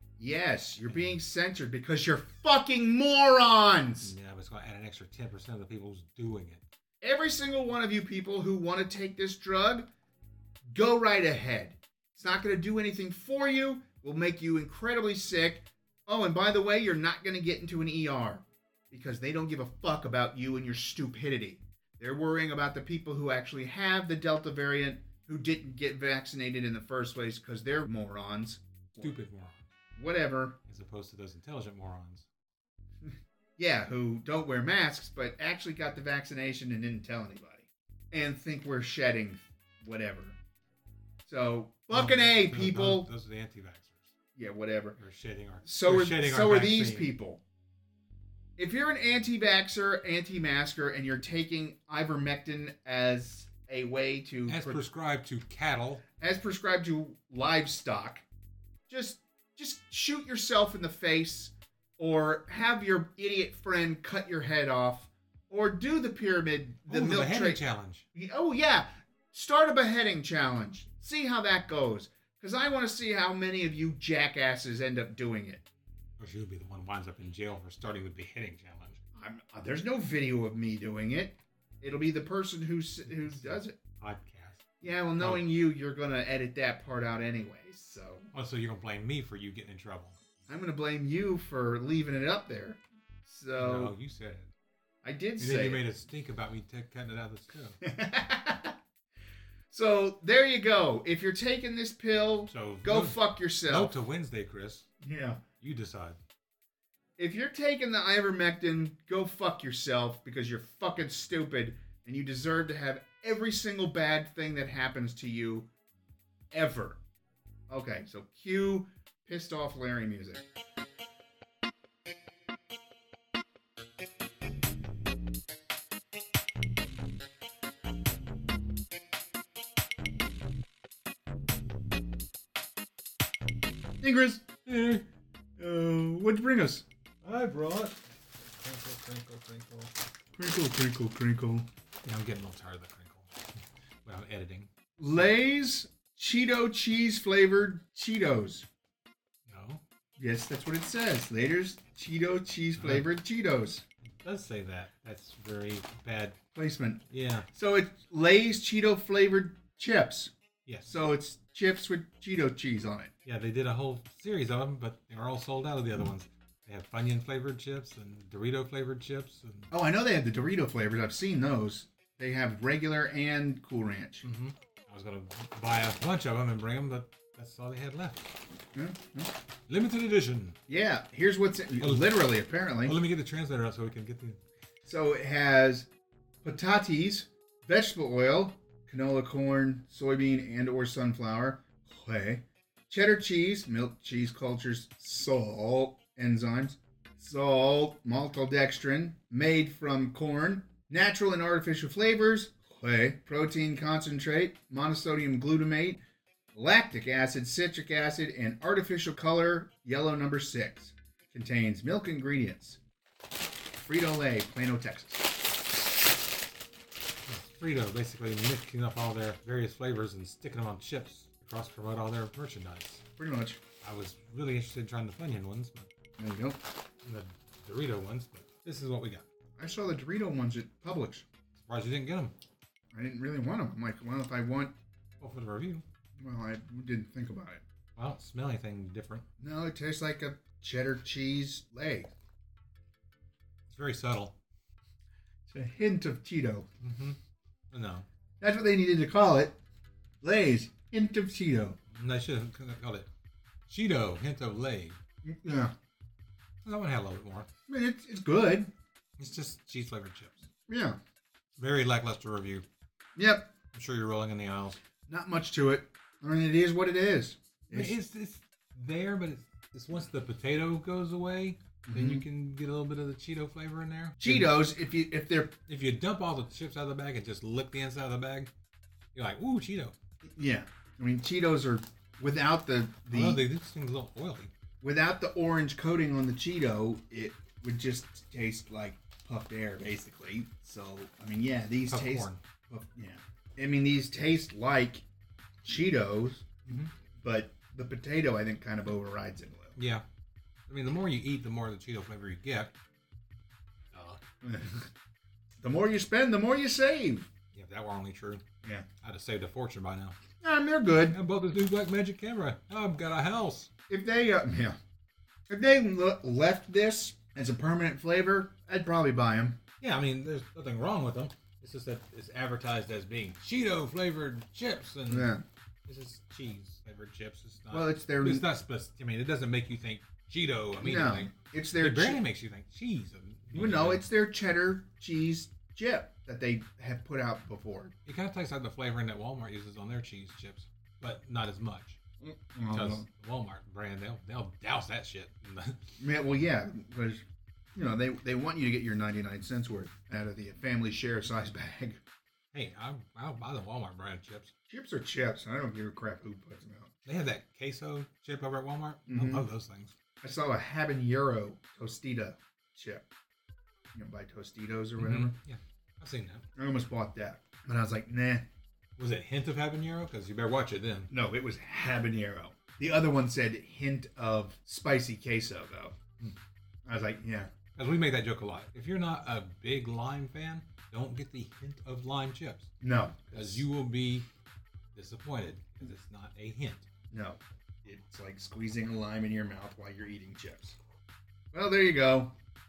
Yes, you're being censored because you're fucking morons. And then I was going to add an extra ten percent of the people who's doing it. Every single one of you people who want to take this drug, go right ahead. It's not going to do anything for you. Will make you incredibly sick. Oh, and by the way, you're not going to get into an ER because they don't give a fuck about you and your stupidity. They're worrying about the people who actually have the Delta variant who didn't get vaccinated in the first place because they're morons. Stupid morons, Whatever. as opposed to those intelligent morons. Yeah, who don't wear masks but actually got the vaccination and didn't tell anybody and think we're shedding whatever. So, fucking A, No, no, people. Those are the anti-vaxxers. Yeah, whatever. They're shedding our. So they're are, shedding so our are these vaccine. people. If you're an anti-vaxxer, anti-masker, and you're taking ivermectin as a way to As pro- prescribed to cattle, as prescribed to livestock, just just shoot yourself in the face, or have your idiot friend cut your head off, or do the pyramid, the Ooh, the milk beheading trick. challenge. Oh yeah, start a beheading challenge. See how that goes, because I want to see how many of you jackasses end up doing it. Or she would be the one who winds up in jail for starting the beheading challenge. I'm, uh, there's no video of me doing it. It'll be the person who s- who does it. Podcast. Yeah, well, knowing you, you're gonna edit that part out anyway. So Oh, so you're gonna blame me for you getting in trouble? I'm gonna blame you for leaving it up there. So no, you said it. I did And say. then you it. made a stink about me t- cutting it out of the show. so there you go. If you're taking this pill, So go no, fuck no yourself. to Wednesday, Chris. yeah. You decide. If you're taking the ivermectin, go fuck yourself because you're fucking stupid and you deserve to have every single bad thing that happens to you ever. Okay, so cue pissed off Larry music. Ingris, Eh, uh, what'd you bring us? I brought. Crinkle, crinkle, crinkle. Crinkle, crinkle, crinkle. Yeah, I'm getting a little tired of the crinkle. When I'm editing. Lay's Cheeto cheese flavored Cheetos. No, Yes, that's what it says. Lay's Cheeto cheese flavored Cheetos it does say that. That's very bad. placement. Yeah. So it's Lay's Cheeto flavored chips. Yes. So it's chips with Cheeto cheese on it. Yeah, they did a whole series of them, but they were all sold out of the other ones. They have Funyun flavored chips and Dorito flavored chips, and Oh, I know they have the Dorito flavors. I've seen those. They have regular and Cool Hmm. Ranch. I was gonna buy a bunch of them and bring them, but that's all they had left. Yeah, yeah. Limited edition. Hmm? Yeah, here's what's in, literally apparently. Well, let me get the translator out so we can get the. So it has patates, vegetable oil, canola corn, soybean and or sunflower, clay, cheddar cheese, milk cheese cultures, salt, enzymes, salt, maltodextrin, made from corn, natural and artificial flavors, clay, protein concentrate, monosodium glutamate, lactic acid, citric acid, and artificial color, yellow number 6. Contains milk ingredients. Frito Lay, Plano, Texas. Frito basically mixing up all their various flavors and sticking them on chips to cross promote all their merchandise. Pretty much. I was really interested in trying the Funyun ones, but No, you don't. and the Dorito ones, but this is what we got. I saw the Dorito ones at Publix. Surprised you didn't get them. I didn't really want them. I'm like, well, if I want, Well, for the review, well, I didn't think about it. I don't smell anything different. No, it tastes like a cheddar cheese lay. It's very subtle. It's a hint of Cheeto. Mm-hmm. No, That's what they needed to call it. Lay's hint of Cheeto. And I should have called it Cheeto Hint of Lay. Yeah, That one had a little bit more. I mean it's, it's good. It's just cheese flavored chips. Yeah. Very lackluster review. Yep. I'm sure you're rolling in the aisles. Not much to it. I mean, it is what it is. I mean, It's, it's, there, but it's, it's once the potato goes away, then you can get a little bit of the Cheeto flavor in there. Cheetos. If you if they're If you dump all the chips out of the bag and just lick the inside of the bag, you're like, ooh, Cheeto. yeah, I mean Cheetos are without the the Although they, this thing's a little oily. without the orange coating on the Cheeto, it would just taste like puffed air, basically. So, I mean, yeah, these Puff taste. corn. puff- yeah, I mean, these taste like Cheetos, Mhm. but the potato, I think, kind of overrides it a Yeah. I mean, the more you eat, the more of the Cheeto flavor you get. Uh, little. the more you spend, the more you save. yeah, if that were only true, Yeah. I'd have saved a fortune by now. I mean, they're good. I bought this new Black Magic camera. I've got a house. If they, uh, yeah, if they le- left this as a permanent flavor, I'd probably buy them. Yeah, I mean, there's nothing wrong with them. It's just that it's advertised as being Cheeto flavored chips, and Yeah. this is cheese flavored chips. It's not. Well, it's their it's not supposed. I mean, it doesn't make you think Cheeto no, immediately. it's No, their. it barely Che- makes you think cheese. well, no, it's their cheddar cheese chip that they have put out before. it kind of tastes like the flavoring that Walmart uses on their cheese chips, but not as much because Um, the Walmart brand they'll they'll douse that shit. yeah, well, yeah, because you know they they want you to get your ninety nine cents worth out of the family share size bag. hey, I, I'll buy the Walmart brand chips. Chips are chips. and I don't give a crap who puts them out. They have that queso chip over at Walmart. Mhm. I love those things. I saw a habanero tostita chip. You know, by Tostitos or whatever. Mhm. Yeah, I've seen that. I almost bought that, but I was like, nah. Was it hint of habanero? Because you better watch it then. No, it was habanero. The other one said hint of spicy queso though. I was like, yeah, Because we make that joke a lot. If you're not a big lime fan, don't get the hint of lime chips. no, Because you will be disappointed. Because it's not a hint. no. It's like squeezing a lime in your mouth while you're eating chips. Well, there you go.